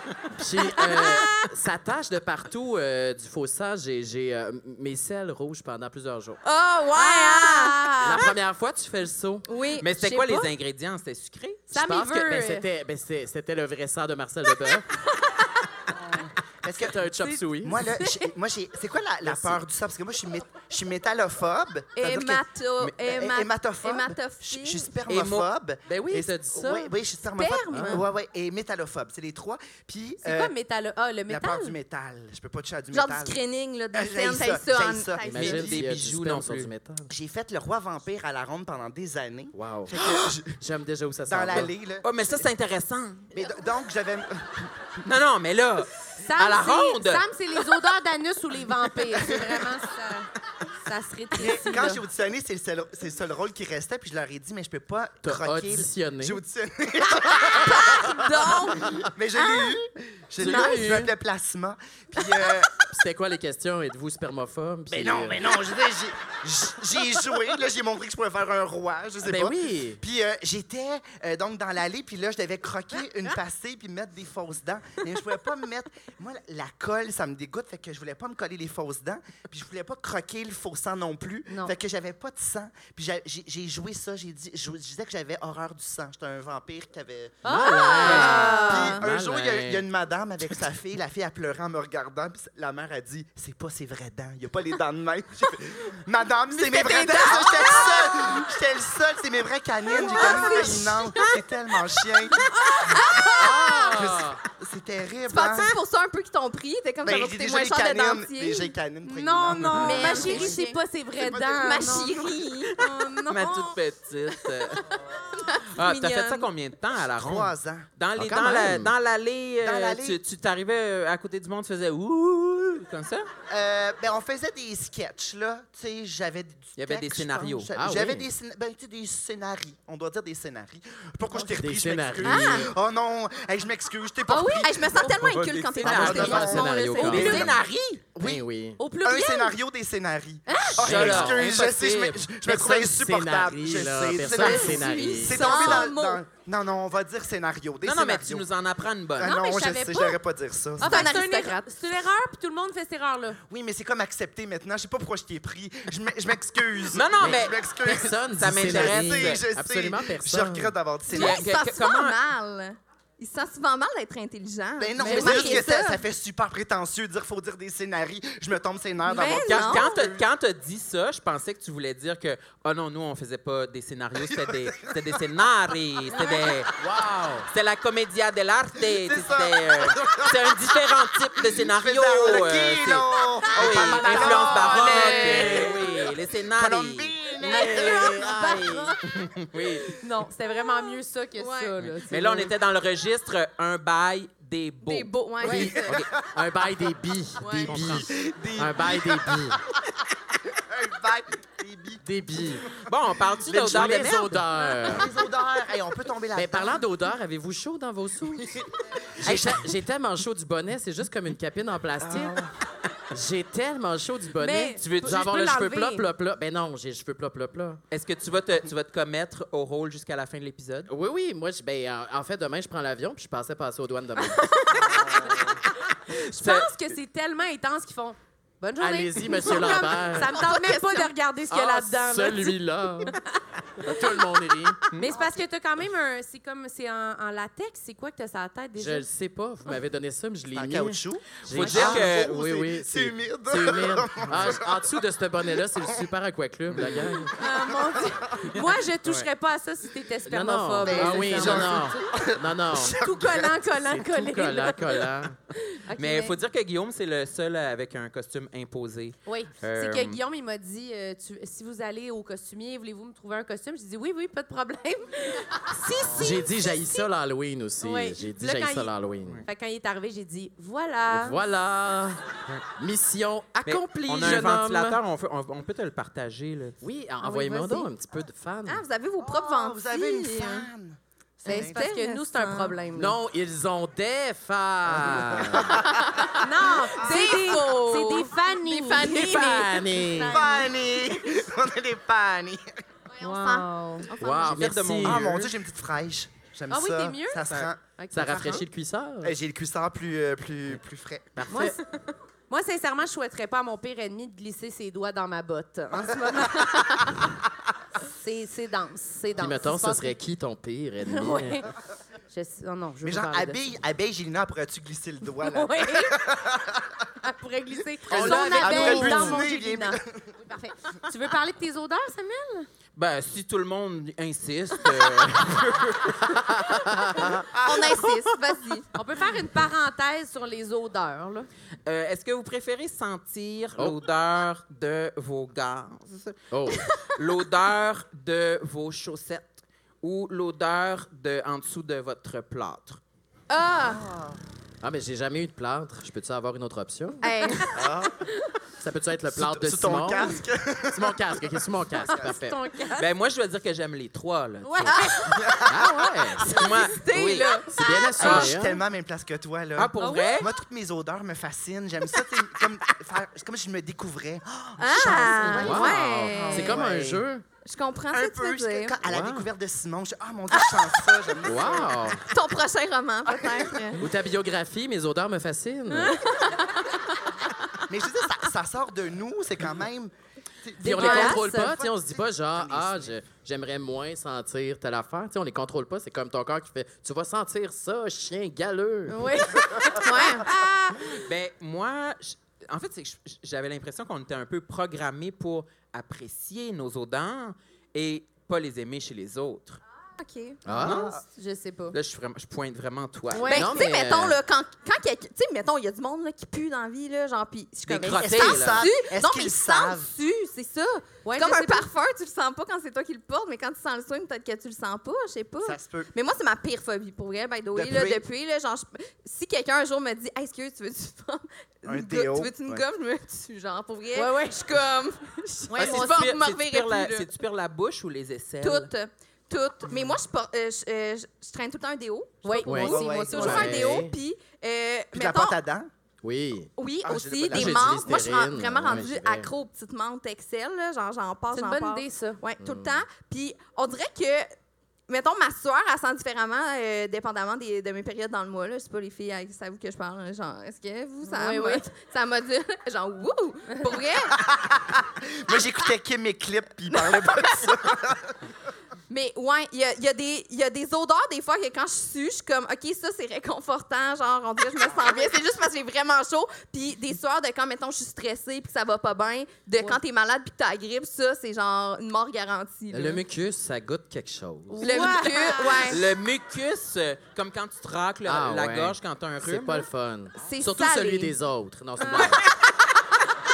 Puis euh, ça tâche de partout euh, du faux sang. J'ai- J'ai euh, mes selles rouges pendant plusieurs jours. Oh, Ah, ouais! La hein? première fois, tu fais le saut. Oui. Mais c'était je quoi sais pas. les ingrédients? C'était sucré? Je Sam, il pense que veut, ben, euh, c'était ben, c'était- c'était le vrai sang de Marcel Leboeuf. Parce que T'as hein. un chop suey. moi, là, j'ai- moi, j'ai. C'est quoi la, la peur du sang? Parce que moi, je suis, mé- je suis métallophobe. C'est-à-dire que- Hémato... Euh, héma- Hématophobe. Je je suis Hématophile. spermophobe. Ben oui, Et- t'as dit ça. Oui, oui, je suis spermophobe. Sperme? Ah. Ouais, ouais, et métallophobe. C'est les trois. Puis. C'est euh, quoi métal? Ah, le La peur métal? du métal. Je peux pas toucher à du Genre métal. du screening, là, de Ah, la j'ai scène, ça, t'as ça. j'ai en- ça. t'as Imagine Imagine des des bijoux bijoux non non sur plus. du métal. J'ai fait le roi vampire à la ronde pendant des années. Wow. Fait que je- J'aime déjà où ça s'en dans va. l'allée, là. Oh, mais ça, c'est intéressant. Mais do- donc, j'avais. Non, non, mais là, Sam, à la c'est- ronde. Sam, c'est les odeurs d'anus ou les vampires. C'est vraiment ça. Ça se rétrécit. Quand là. j'ai auditionné, c'est le, seul, c'est le seul rôle qui restait, puis je leur ai dit, mais je peux pas T'as croquer. auditionné. J'ai auditionné. Donc, mais je l'ai eu. Je l'ai l'as eu. eu. Je le placement. Puis. euh, C'était quoi les questions? Êtes-vous spermophobe? Ben Puis, non, euh, ben non, je veux dire, j'ai- j'ai j'ai joué, là, j'ai montré que je pouvais faire un roi, je sais Ben pas. oui. Puis euh, j'étais euh, donc dans l'allée, puis là, je devais croquer une pastille puis mettre des fausses dents. Mais je pouvais pas me mettre... Moi, la- la colle, ça me dégoûte, fait que je voulais pas me coller les fausses dents, puis je voulais pas croquer le faux sang non plus, Non. fait que j'avais pas de sang. Puis j'a- j'ai j'ai joué ça, j'ai dit... Je, je disais que j'avais horreur du sang, j'étais un vampire qui avait... Ah, Puis un Malin. jour, il y, a- il y a une madame avec sa fille. La fille a pleuré en me regardant. Puis la mère a dit C'est pas ses vraies dents. Il n'y a pas les dents de même. J'ai fait, madame, c'est mes vraies dents. Ça, J'étais le seul. J'étais le seul. C'est mes vraies canines. J'ai quand même fait non. C'est tellement chien. Ah! C'est terrible. hein? penses-tu que c'est pour ça un peu qu'ils t'ont pris? T'es comme, ça Ben, va j'ai coûter déjà moins les cher de canines. Ben, dentier. J'ai canines Non, prégnantes. non, Mais ma c'est chérie, chien. c'est pas ses vraies pas dents. des- Ma non. chérie. Oh, non. ma toute petite. euh. Ah, t'as fait ça mignonne. combien de temps à la ronde? Trois ans. Dans les- Ah, quand dans la- même. dans l'allée, Dans euh, l'allée. tu tu t'arrivais euh, à côté du monde, tu faisais ouh, comme ça? Euh, ben, on faisait des sketchs, là. Tu sais, j'avais du Il y avait des texte, je scénarios. pense. Ah j'avais oui. des, scén- ben, tu sais, des scénarii. On doit dire des scénarii. Pourquoi je t'ai Des repris? Je m'excuse. scénarii. Oh non! Hey, je m'excuse, je t'ai pas Ah oui? repris. Hey, je me sens tellement incul quand t'es dans Ah, la on doit série. faire le Non, là, scénario, c'est- quand Au même. milieu- Scénarii? Oui, Ben oui. Au Un pluriel. scénario des scénarii. Ah! Oh, je là, m'excuse, je sais, je me- impossible. je me trouvais Personne insupportable. scénarii, Je là, sais. personne C'est- scénarii. C'est Sans tombé dans, mots. dans- Non, non, on va dire scénario. Des Non, non, mais tu scénarios. nous en apprends une bonne. Ah Non, mais non, je je savais sais, pas. j'aurais pas dire ça. Ah, fait que un c'est une- aristocrate. C'est une erreur, puis tout le monde fait cette erreur-là. Oui, mais c'est comme accepter maintenant. Je sais pas pourquoi je t'ai pris. Je m'e- je m'excuse. Non, non, mais je m'excuse. Personne Ça dit m'intéresse. Je sais, scénario. je sais. Absolument personne. Je regrette d'avoir dit Puis, scénario. Ouais, que- Il se que- sent souvent comment- mal. Il se sent souvent mal d'être intelligent. Ben non, J'ai mais c'est remarqué juste que ça, ça fait super prétentieux de dire faut dire des scénarii. Je me tombe ses nerfs Ben d'avoir Quand, Non. quand t'as- quand t'as dit ça, je pensais que tu voulais dire que, oh non, nous, on faisait pas des scénarios, c'était des, c'était des scénarii, c'était des- Wow! c'était la comédia dell'arte, c'était ça. euh, c'était un différent type de scénario. Faisant euh, Rocky, c'est- là. Ah oui, On parle influence d'Alain, baroque, mais- euh, oui, les scénarii. Colombine. Aïe. Oui. Non, c'était vraiment mieux ça que Ouais. ça. Là, Mais là, on était dans le registre euh, un bail des beaux. Des beaux, ouais, Bi- c'est ça. OK. Un bail des billes. Ouais. Des billes. Un bail des billes. Un vibe, des billes, Des billes. Bon, on parle-tu Les d'odeur de merde? odeurs. des odeurs. Hey, on peut tomber là-dedans. Mais Ben, parlant d'odeur, avez-vous chaud dans vos sous? J'ai tellement chaud du bonnet, c'est juste comme une capine en plastique. J'ai tellement chaud du bonnet. Ah. Mais tu veux tu genre peux avoir le cheveu plat, l'enlever. plat, plat? Ben non, j'ai les cheveux plat, plat, plat. Est-ce que tu vas, te, tu vas te commettre au rôle jusqu'à la fin de l'épisode? Oui, oui, moi, je- ben, en, en fait, demain, je prends l'avion puis je pensais passer aux douanes demain. Je pense que c'est tellement intense qu'ils font Bonne journée. Allez-y, monsieur Comme, Lambert. Ça me tente même pas de regarder ce qu'il y a Ah, là-dedans. là. Celui-là. Tout le monde rit. Mais c'est parce que t'as quand même un. C'est comme. C'est en, en latex. C'est quoi que t'as sur la tête Je déjà? le sais pas. Vous m'avez donné ça, mais Ben je l'ai En mis. caoutchouc. J'ai- Faut dire que- oui, oui, C'est humide. C'est humide. Ah, en dessous de ce bonnet-là, c'est le super aquaclub, la gang. Ah, mon Dieu. Moi, je toucherais pas à ça si t'étais Non, non. spermophobe. Ah oui, C'est non, ça. non. Non, non. Tout collant, collant, C'est tout collé. collant, collant. mais ben. il faut dire que Guillaume, c'est le seul avec un costume imposé. Oui, Euh, c'est que Guillaume, il m'a dit euh, tu- si vous allez au costumier, voulez-vous me trouver un costume? J'ai dit oui, oui, pas de problème. si, si. J'ai dit, j'haïs ça l'Halloween aussi. Oui. J'ai dit, Là, j'haïs quand ça il- l'Halloween. Fait que quand il est arrivé, j'ai dit voilà. Voilà. Mission Mais accomplie, On a un jeune homme. ventilateur, Ah on, fait- on- on peut te le partager. Là. Oui, envoyez-moi vas-y. donc un petit peu de fan. Ah, vous avez vos propres ventilles. Oh, Vous avez une fan. Ben, c'est parce que nous, c'est un problème. là. Non, ils ont des fans. Ah, non c'est des, faux. c'est des fanny. Des fanny. Des fanny. Fanny. On a des Fanny. Ouais, on sent. On sent- Wow, J'ai fait de merci. mon- Ah mon Dieu, j'ai une petite fraîche. J'aime Ah ça. oui, t'es mieux? Ça se rend. Ok. Ça rafraîchit le cuisseur. Eh, J'ai le cuissard plus, euh, plus, plus frais. Moi, c- moi, sincèrement, je souhaiterais pas à mon pire ennemi de glisser ses doigts dans ma botte. hein, En ce moment. c'est, c'est dense. C'est dense. Puis mettons, C'est pas- ce serait qui ton pire ennemi? Ouais. Je sais- oh non, je veux Mais pas genre, parler de abeille, abeille Gélina, pourrais-tu glisser le doigt là? Oui. Elle pourrait glisser On son l'a avec- abeille après dans le mon dîner, Gélina. Oui, parfait. Tu veux parler de tes odeurs, Samuel? Ben, si tout le monde insiste, euh, On insiste, vas-y. On peut faire une parenthèse sur les odeurs. Là. euh, est-ce que vous préférez sentir l'odeur de vos gaz, Oh. l'odeur de vos chaussettes ou l'odeur de en dessous de votre plâtre? Ah, mais j'ai jamais eu de plâtre. Je peux-tu avoir une autre option? Ça Hey, peut-tu être le Sous- plâtre de sous ton Simon? casque? Sous mon casque, OK, sous mon casque, parfait. Ton cas. Ben, moi, je veux dire que j'aime les trois, là. tu Ouais. Ah ouais! sais. Moi, oui. C'est bien Ah, je suis assuré, hein? tellement à la même place que toi, là. Ah, pour vrai? Moi, toutes mes odeurs me fascinent. J'aime ça, t'sais, comme, faire- c'est comme si je me découvrais. ah, Wow. ouais. C'est comme un Ouais. jeu. Je comprends ce un que tu veux peu, j'étais dire. quand- à la Wow. découverte de Simon, je suis ah mon dieu, je sens ça, j'aime ça. Wow! Ton prochain roman, peut-être. Ou ta biographie, mes odeurs me fascinent. Mais je veux dire, ça, ça sort de nous, c'est quand même. t'sais, Puis on les Dégueulasse. contrôle pas, tu sais, on se dit pas genre ah je- j'aimerais moins sentir telle affaire, tu sais, on les contrôle pas, c'est comme ton corps qui fait tu vas sentir ça chien galeux. Oui. Ah, ouais. Ben, moi, je- en fait, c'est que je- j'avais l'impression qu'on était un peu programmés pour apprécier nos odeurs et pas les aimer chez les autres. OK. Ah. Je sais pas. Là, je, suis vraiment- je pointe vraiment toi. Ouais. Non, tu sais, mais- euh, mettons, là, quand, quand quelqu'un- tu sais, mettons, il y a du monde là, qui pue dans la vie, là, genre, puis je suis Des comme, est-ce crottés, qu'ils sentent là. dessus? Ah, Est-ce Non, qu'ils mais le ils savent? sentent dessus, c'est ça. Ouais, comme je un sais pas. parfum, tu le sens pas quand c'est toi qui le portes, mais quand tu sens le swing, peut-être que tu le sens pas, je sais pas. Ça se peut. Mais moi, c'est ma pire phobie pour vrai, by the way. De là, puer. depuis, là, genre, je- si quelqu'un un jour me dit, hey, excuse, tu veux-tu prendre Un une déo? go- Tu veux-tu une Ouais. gomme? Je me tue, genre, pour vrai. Ouais, ouais. Je suis comme. Ah, Ouais, c'est-tu pire- mon sport m'en c'est-tu reverrait pire plus. la- là. C'est-tu pire la bouche ou les aisselles? Toutes. Toutes. Mais moi, je, por- euh, je, euh, je- je traîne tout le temps un déo. Oui, Ouais. moi aussi, Ouais, moi ouais. aussi. Toujours moi un Ouais. déo, puis. Euh, Puis de la mettons- pâte à dents. Oui. Oui, Ah, j'ai aussi, pas- des j'ai menthes. du Moi, je suis ren- Listerine, vraiment ouais, rendue j'ai bien. accro aux petites menthes Excel. Là. Genre, j'en passe, C'est une j'en bonne passe. idée, ça. Oui, tout le temps. Puis on dirait que, mettons, ma soeur, elle sent différemment, euh, dépendamment des- de mes périodes dans le mois. Là. Je sais pas, les filles, elles savent que je parle. hein, Genre, est-ce que vous, ça Oui, m'a oui. ça m'a dit, genre, wouh, pour vrai? Moi, j'écoutais Kim et Clip, puis ils parlaient pas de ça. Mais ouais, il y a, il y a des- il y a des odeurs des fois que quand je sue, je suis comme, OK, ça, c'est réconfortant. Genre, on dirait que je me sens bien. C'est juste parce que j'ai vraiment chaud. Puis des soirs de quand, mettons, je suis stressée puis que ça va pas bien, de quand t'es malade puis que t'as la grippe, ça, c'est genre une mort garantie. là. Le mucus, ça goûte quelque chose. Le mucus, Le ouais. mucus, euh, comme quand tu te racles la, Ah, la ouais. gorge quand t'as un C'est rhume. pas le fun. C'est Surtout salé. celui des autres. Non, c'est bon.